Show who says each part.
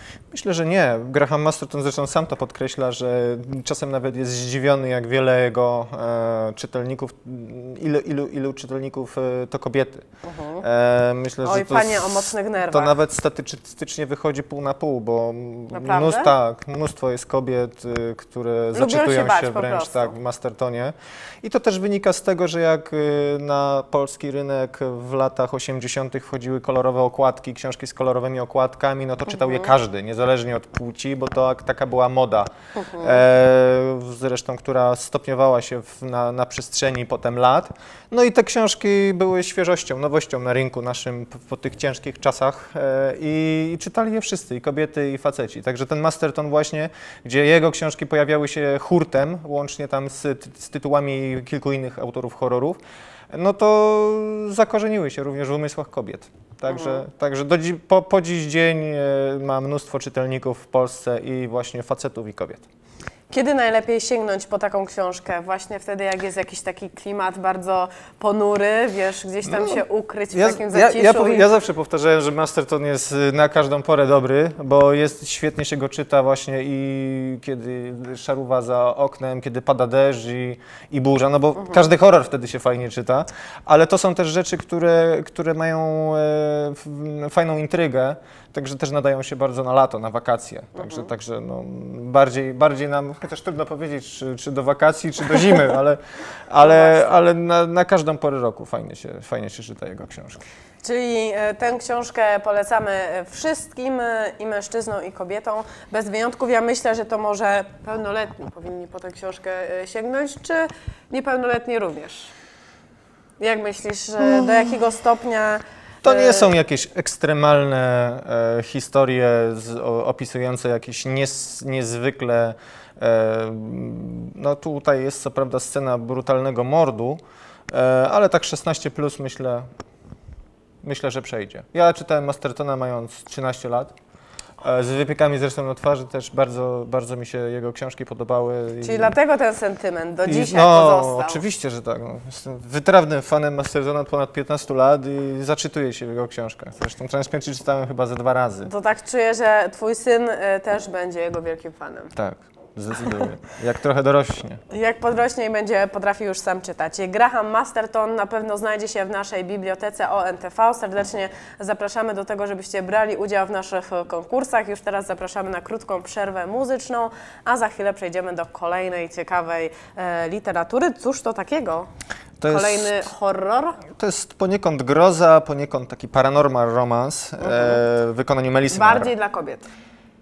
Speaker 1: Myślę, że nie. Graham Masterton zresztą sam to podkreśla, że czasem nawet jest zdziwiony, jak wiele jego e, czytelników, ilu, ilu, ilu czytelników e, to kobiety. E, myślę,
Speaker 2: Oj,
Speaker 1: że to,
Speaker 2: panie o mocnych
Speaker 1: to
Speaker 2: nerwach.
Speaker 1: nawet statystycznie wychodzi pół na pół, bo
Speaker 2: Naprawdę?
Speaker 1: mnóstwo, tak, mnóstwo jest kobiet, y, które
Speaker 2: się
Speaker 1: zaczytują
Speaker 2: bać
Speaker 1: się
Speaker 2: po
Speaker 1: wręcz tak w Mastertonie. I to też wynika z tego, że jak y, na polski rynek w latach 80. wchodziły kolorowe okładki, książki z kolorowymi okładkami, no to czytał
Speaker 2: Mhm.
Speaker 1: je każdy, niezależnie od płci, bo to ak- taka była moda.
Speaker 2: Mhm.
Speaker 1: E, zresztą, która stopniowała się w, na, na przestrzeni potem lat. No i te książki były świeżością, nowością na rynku naszym po tych ciężkich czasach e, i, i czytali je wszyscy, i kobiety, i faceci. Także ten Masterton właśnie, gdzie jego książki pojawiały się hurtem, łącznie tam z, z tytułami kilku innych autorów horrorów, no to zakorzeniły się również w umysłach kobiet. Także, także do, po, po dziś dzień e, ma mnóstwo czytelników w Polsce i właśnie facetów i kobiet.
Speaker 2: Kiedy najlepiej sięgnąć po taką książkę? Właśnie wtedy, jak jest jakiś taki klimat bardzo ponury, wiesz, gdzieś tam się ukryć w
Speaker 1: No, Ja,
Speaker 2: takim
Speaker 1: ja,
Speaker 2: zaciszu.
Speaker 1: ja, powie-
Speaker 2: i...
Speaker 1: ja zawsze powtarzałem, że Masterton jest y, na każdą porę dobry, bo jest świetnie się go czyta właśnie i kiedy szaruwa za oknem, kiedy pada deszcz i, i burza, no bo
Speaker 2: Mhm.
Speaker 1: każdy horror wtedy się fajnie czyta, ale to są też rzeczy, które, które mają e, fajną intrygę, także też nadają się bardzo na lato, na wakacje. Także,
Speaker 2: Mhm.
Speaker 1: także no, bardziej, bardziej nam, chociaż trudno powiedzieć, czy, czy do wakacji, czy do zimy, ale, ale, ale na, na każdą porę roku fajnie się, fajnie się czyta jego książki.
Speaker 2: Czyli e, tę książkę polecamy e, wszystkim e, i mężczyznom i kobietom. Bez wyjątków ja myślę, że to może pełnoletni powinni po tę książkę sięgnąć, czy niepełnoletni również? Jak myślisz, że do jakiego stopnia...
Speaker 1: To
Speaker 2: e,
Speaker 1: nie są jakieś ekstremalne e, historie z, o, opisujące jakieś nies, niezwykle. E, no tutaj jest co prawda scena brutalnego mordu, e, ale tak 16 plus myślę, myślę, że przejdzie. Ja czytałem Mastertona mając 13 lat. E, Z wypiekami zresztą na twarzy też bardzo, bardzo mi się jego książki podobały.
Speaker 2: Czyli
Speaker 1: i-
Speaker 2: dlatego ten sentyment do
Speaker 1: i-
Speaker 2: dzisiaj
Speaker 1: no,
Speaker 2: pozostał.
Speaker 1: oczywiście, że tak. No. Jestem wytrawnym fanem Mastertona od ponad 15 lat i zaczytuję się w jego książkach. Zresztą Transśmierci czytałem chyba ze dwa razy.
Speaker 2: To tak czuję, że twój syn e, też będzie jego wielkim fanem.
Speaker 1: Tak, zdecydowanie. Jak trochę dorośnie.
Speaker 2: Jak podrośnie i będzie potrafił już sam czytać. Graham Masterton na pewno znajdzie się w naszej bibliotece ONTV. Serdecznie zapraszamy do tego, żebyście brali udział w naszych e, konkursach. Już teraz zapraszamy na krótką przerwę muzyczną, a za chwilę przejdziemy do kolejnej ciekawej e, literatury. Cóż to takiego?
Speaker 1: To jest,
Speaker 2: Kolejny horror?
Speaker 1: to jest poniekąd groza, poniekąd taki paranormal romance e, w wykonaniu Melisy
Speaker 2: Bardziej dla kobiet.